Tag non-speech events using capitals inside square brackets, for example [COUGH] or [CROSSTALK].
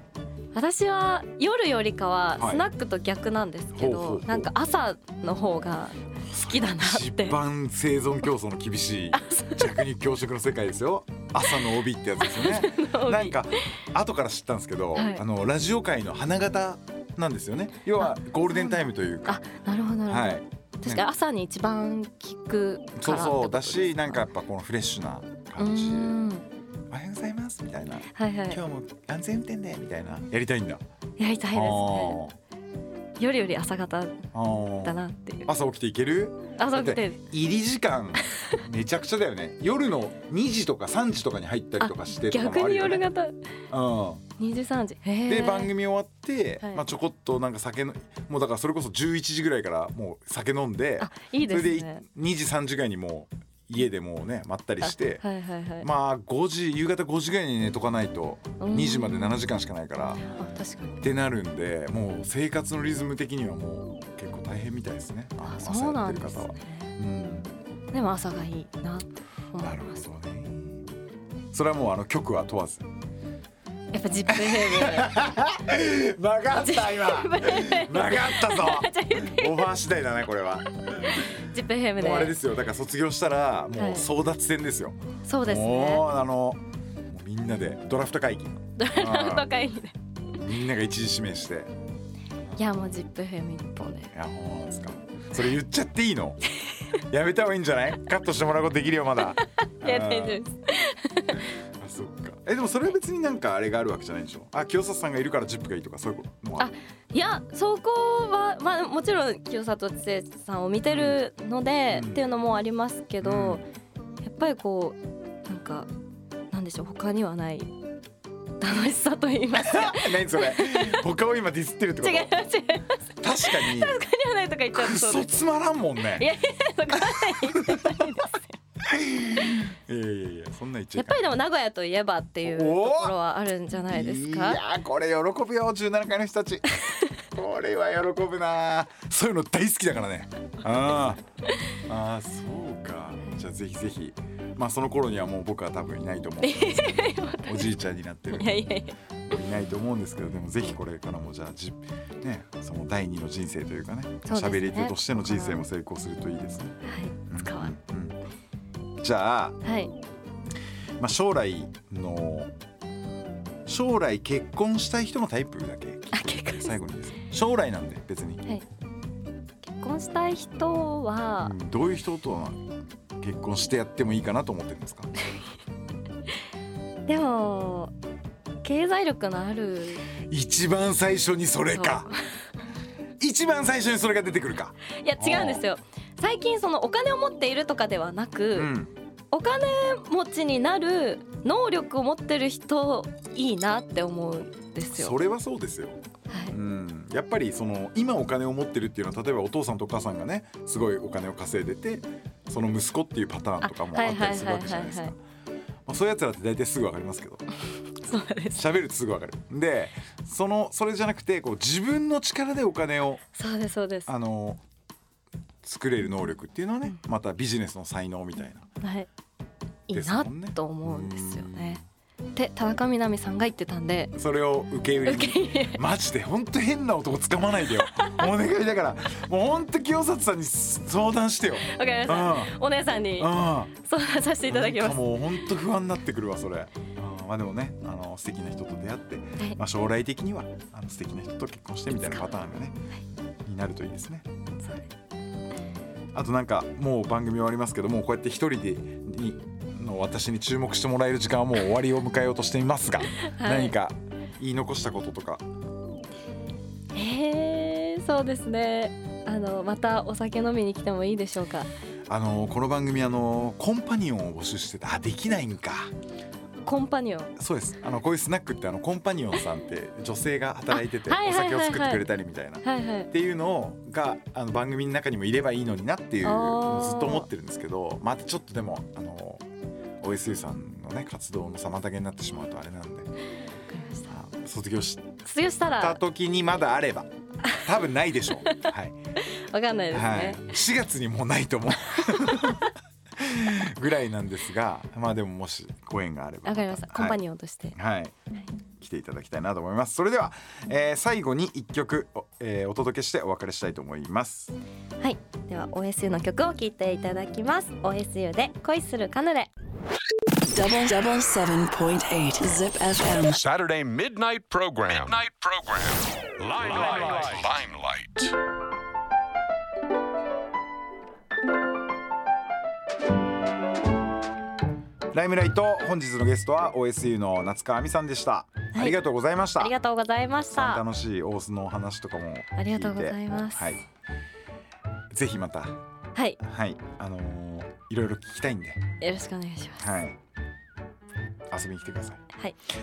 私は夜よりかははいスナックと逆なんですけど、ほうほうほうなんか朝の方が好きだなっ一て番生存競争の厳しい弱肉強食の世界ですよ朝の帯ってやつですよね帯なんか後から知ったんですけど、はいあのラジオ界の花形なんですよね要はゴールデンタイムというかあなるほどなるほど、はい確かに朝に一番聞くかそらうそうだってことですしなんかやっぱこのフレッシュなう感じんおはようございますみたいなはいは今い日も安全運転でみたいなやりたいんだやりたいですあねー夜より朝方あーだなっていう朝起きていける朝起きて入り [LAUGHS] 時間めちゃくちゃだよね夜の2時とか3時とかに入ったりとかしてとか [LAUGHS] も逆あるによね夜型うん2時3時へーで番組終わって、はいまあ、ちょこっとなんか酒のもうだからそれこそ11時ぐらいからもう酒飲んであいいでそれすでね2時3時ぐらいにもう家でもうねまったりして、はいはいはい、まあ5時夕方5時ぐらいに寝とかないとうん2時まで7時間しかないからっあ確かにてなるんでもう生活のリズム的にはもう結構大変みたいですねあ朝そうやなっんてるです方は。ねうんでも朝がいいなって思ないるほますどね。それはもうあの曲は問わず。やっぱジップヘ曲がっ [LAUGHS] た今。ム曲がったぞ。オファー次第だねこれは。 [LAUGHS] ジップヘムもうあれでですよ。だから卒業したらはもうい争奪戦ですよ。そうですもねうあのもうみんなでドラフト会議。ド [LAUGHS] ラフト会議でみんなが一時指名して。いやもうジップヘム一本でいやもうなんですか。それ言っちゃっていい [LAUGHS] の？やめた方がいいんじゃない？カットしてもらうことできるよまだ。いや大丈夫ですあそっか。えでもそれは別になんかあれがあるわけじゃないんでしょ。あ清里さんがいるからジップがいいとかそういうこともある。いやそこは、まあ、もちろん清里知世さんを見てるので、うんっていうのもありますけど、うんやっぱりこうなんかなんでしょう他にはない楽しさと言い [LAUGHS] ますか何それ他を今ディスってるってこ違とう違う確か確かににはないとか言っちゃうクとそうソですつまらんもんいねやいやそこは言ってないですいやいやいやそんな言っちゃやいっぱかんりでも名古屋といえばっていうとおーころはあるんじゃないですかいやーこれ喜ぶよ17階の人た [LAUGHS] ちこれは喜ぶなそういうの大好きだからねあーあーそうかじゃあぜひぜひまあその頃にはもう僕は多分いないと思うんですけ [LAUGHS] どおじいちゃんになってるんいでやいやいやいないと思うんですけどでもぜひこれからもじゃあじねその第二の人生というかねそうですね喋、り手としての人生も成功するといいですねはい使わんうんじゃあ、はいまあ、将来の将来結婚したい人のタイプだけあ結婚最後にです将来なんで別に、結婚したい人はうんどういう人とは結婚してやってもいいかなと思ってるんですかでも経済力のある [LAUGHS] 一番最初にそれか一番最初にそれが出てくるか、いや違うんですよ最近そのお金を持っているとかではなく、うん、お金持ちになる能力を持ってる人いいなって思うんですよそれはそうですよはいうん、やっぱりその今お金を持ってるっていうのは例えばお父さんとお母さんがねすごいお金を稼いでてその息子っていうパターンとかもああったりするわけじゃないですはかいは。まあそういうやつらって大体すぐ分かりますけどそうです喋るとすぐ分かるでそのそれじゃなくてこう自分の力でお金をそうですそうですはあの作れる能力っていうのはねまたビジネスの才能みたいないいいですもなんねと思うんですよねって田中みな実さんが言ってたんでそれを受け売り受けに入れマジでほんと変な男掴まない [LAUGHS] でよお願いだからもうほんと清里さんに相談してよ。わかりましうたんお姉さんにうん相談させていただきまなんすかもう本当不安になってくるわそれ。うんまあでもねあの素敵な人と出会って、いまあ将来的にはあの素敵な人と結婚してみたいなパターンがね、になるといいですね。はいあとなんかもう番組終わりますけどもうこうやって一人でにの私に注目してもらえる時間はもう終わりを迎えようとしていますが、何か言い残したこととかえー、そうですねあのまたお酒飲みに来てもいいでしょうかあのこの番組あのコンパニオンを募集してたあできないんか。コンパニオンそうですあのこういうスナックってあのコンパニオンさんって女性が働いててあはいおはいはいは酒をい作ってくれたりみたいな。っはいはいていうのをがあの番組の中にもいればいいのになっていうあーのをずっと思ってるんですけどまたちょっとでもあの OSU さんのね活動の妨げになってしまうとあれなんでわかりましたあ卒業し卒業したたら時にまだあ [LAUGHS] れば多分ないでしょう。はいわかんないですね、はい、4月にもうない [LAUGHS] と思うぐらいなんですがまあでももしご縁があればわかりました。コンはパいニオンとして。はい、来ていただきたいなと思いますそれでは、えー最後に1曲お,、えーお届けしてお別れしたいと思いますはい。では OSU の曲を聴いていただきます。OSU で恋するカヌレ。 Double double seven point eight zip FM. Saturday midnight program. Midnight program. Limelight. Limelight. 「ライムライト」本日のゲストは OSU の夏川亜美さんでしたありがとうございましたありがとうございましさんた。楽しい大須のお話とかもありがとうございますはいぜひまたはい、はいあのーいろいろ聞きたいんでよろしくお願いします。はい遊びに来てくださいはい、